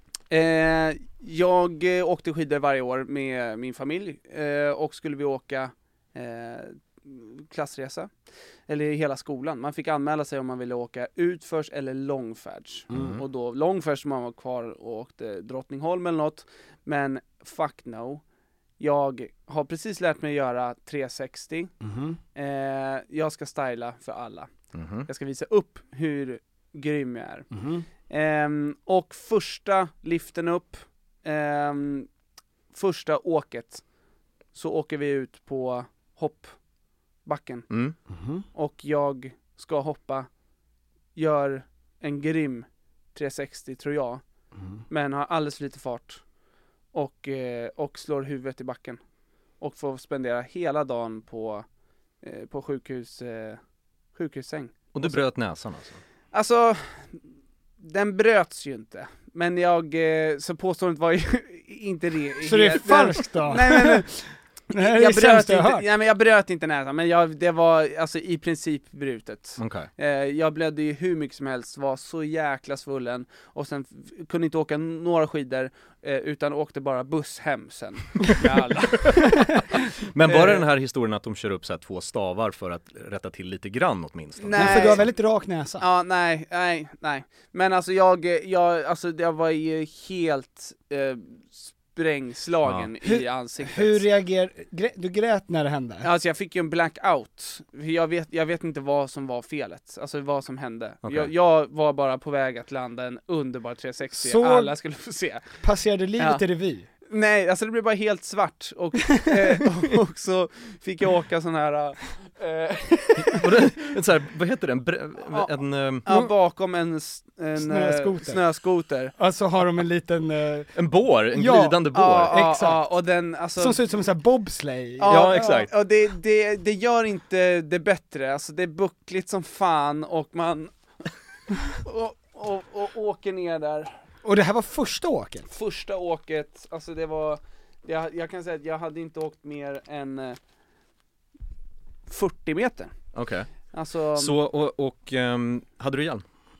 Eh, jag eh, åkte skidor varje år med min familj eh, och skulle vi åka eh, klassresa, eller hela skolan. Man fick anmäla sig om man ville åka utförs eller långfärds. Mm. Och då långfärds man var kvar och åkte Drottningholm eller något. Men fuck no. Jag har precis lärt mig göra 360. Mhm. Eh, jag ska styla för alla. Mhm. Jag ska visa upp hur grym jag är. Mhm. Ehm, och första liften upp, ehm, första åket, så åker vi ut på hoppbacken. Mm. Mhm. Och jag ska hoppa, gör en grym 360 tror jag, Mhm. men har alldeles för lite fart. Och, eh, och slår huvudet i backen. Och får spendera hela dagen på, eh, på sjukhus, eh, sjukhussäng. Och du bröt näsan alltså? Alltså, den bröts ju inte. Men jag, eh, så påståendet var ju inte det. Så det är helt- falskt då? Nej, nej, nej. Det här är Jag det sämsta bröt, jag inte, hört. nej men jag bröt inte näsan, men jag, det var alltså i princip brutet. Mm. Okej. Eh, jag blödde ju hur mycket som helst, var så jäkla svullen och sen f- kunde inte åka n- några skidor eh, utan åkte bara buss hem sen. Med alla. Men var det Eh. den här historien att de kör upp så här två stavar för att rätta till lite grann åtminstone? Nej. För du har väldigt rak näsa. Ja, nej, nej, nej. Men alltså jag, eh, jag, alltså jag var ju helt eh, sprängslagen i ansiktet. Hur reagerar, grä, du grät när det hände? Alltså jag fick ju en blackout, jag vet, jag vet inte vad som var felet, alltså vad som hände. Okej. Jag, jag var bara på väg att landa en underbar 360, Så- alla skulle få se. Passerade livet Ja. i revy? Nej, alltså det blev bara helt svart och, eh, och så fick jag åka sån här, eh, Och det, en så här, vad heter den? Bre- Ja. en, ehm, ja, bakom en, s- en eh, Mm. Snöskoter. snöskoter. Alltså har de en liten, eh, en bår, en Ja. glidande bår? Ja, ja, exakt. ja, och den alltså som ser ut som en sån här bobsleigh? Ja, exakt. Och det, det, det gör inte det bättre, alltså det är buckligt som fan och man och, och, och åker ner där. Och det här var första åket? Första åket, alltså det var, jag, jag kan säga att jag hade inte åkt mer än eh, 40 meter. Okej. Alltså, Så, och, och ehm, hade du hjälm?